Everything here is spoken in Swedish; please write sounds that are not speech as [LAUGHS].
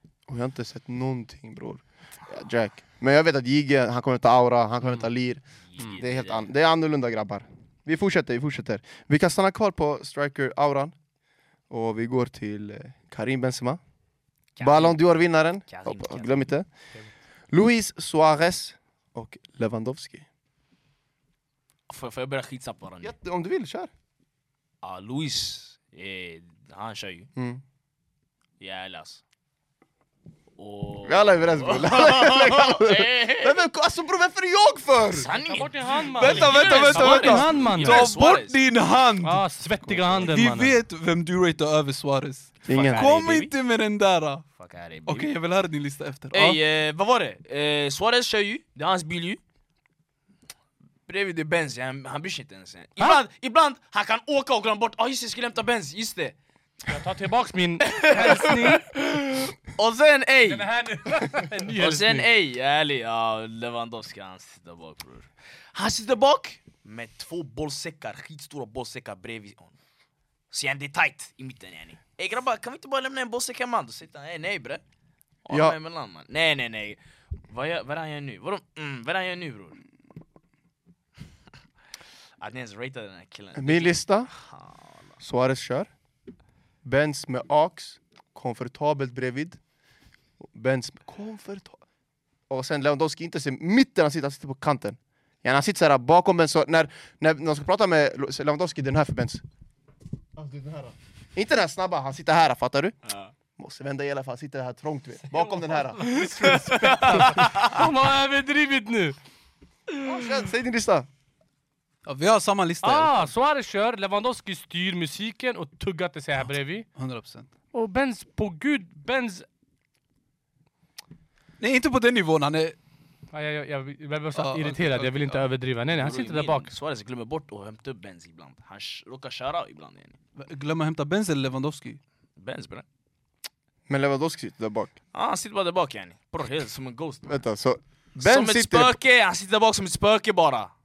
Och jag har inte sett någonting bror. Ja, Jack. Men jag vet att Jigge, han kommer ta aura, han kommer Mm. ta lir. Mm, Det är, helt an- det är annorlunda grabbar. Vi fortsätter, vi fortsätter. Vi kan stanna kvar på striker-auran. Och vi går till eh, Karim Benzema. Karim. Ballon d'Or-vinnaren. Karim, Hoppa- Karim. Glöm inte. Luis Suarez och Lewandowski. Får, får jag börja skitsnabbt bara nu? Jätte- om du vill, kör. Ah, Luis, eh, han kör ju. Mm. Jävlar alltså. Och... Vi är alla [LAUGHS] överens bror. [LAUGHS] [LAUGHS] Eh, Men, men, alltså bror, varför är jag för? Ta Sanningen! bort din hand mannen! Vänta, vänta, vänta, Ta bort din vänta. hand mannen! Ja. Ta Suarez. bort din hand! Ah, svettiga handen Vi mannen! vet vem du ratear över Suarez. Ingen. Fuck. Nej, Kom baby. inte med den där! Okej, Fuck out it, baby. jag vill höra din lista efter. Ja. Ey, eh, vad var det? Eh, Suarez kör ju, det är hans bil ju. Bredvid är Benz, han, han bryr sig inte ens. Ibland, ibland han kan åka och glömma bort, ah just det, jag skulle hämta Benz, just det. Jag tar tillbaks [LAUGHS] min hälsning. Och sen ey! Den är här nu. [LAUGHS] En ny Och sen hälsning. ej, ärlig, ja, Lewandowski han sitter bak bror. Han sitter bak med två bollsäckar, skitstora bollsäckar bredvid honom. Så han det är tight i mitten yani. Ey grabbar, kan vi inte bara lämna en bollsäck hemma? Då säger han, ey nej bre. Ja. Ja. Emellan, man. Nej nej nej. Vad, gör, vad är det han gör nu? Vadå? Mm, vad är det han gör nu bror? [LAUGHS] Att ni ens ratade den här killen. Min lista, Ah, Suarez kör. Benz med Ax, komfortabelt bredvid. Benz komfortabelt. Och sen Lewandowski inte sig mitten, han sitter, han sitter på kanten. Ja, han sitter såhär bakom Benz, så när, när de ska prata med Lewandowski, den här för Benz. Alltså, den här. Inte den här snabba, han sitter här, fattar du? Ja. Måste vända i alla fall, han sitter här trångt vet. bakom den här. [LAUGHS] De har överdrivit nu! Kör, Säg din lista! Ja, vi har samma lista. i alla Ah, Suarez kör, Lewandowski styr musiken och tuggar till sig här bredvid. fall. 100%. Och Benz, på gud, Benz... Nej, inte på den nivån. Han är... Ah, jag, jag, jag, jag blev så Ah, irriterad, jag vill inte okej, överdriva. Nej, nej, han Bror, sitter där min bak. Suarez glömmer bort att hämta upp Benz ibland. Han sh- råkar köra ibland. Yani. Glöm att hämta Benz eller Lewandowski. Benz bre. Men Lewandowski sitter där bak. Ah, han sitter bara där bak yani. Bror, helt som en ghost. Vänta, så som Benz ett sitter... spöke, han sitter där bak som ett spöke bara.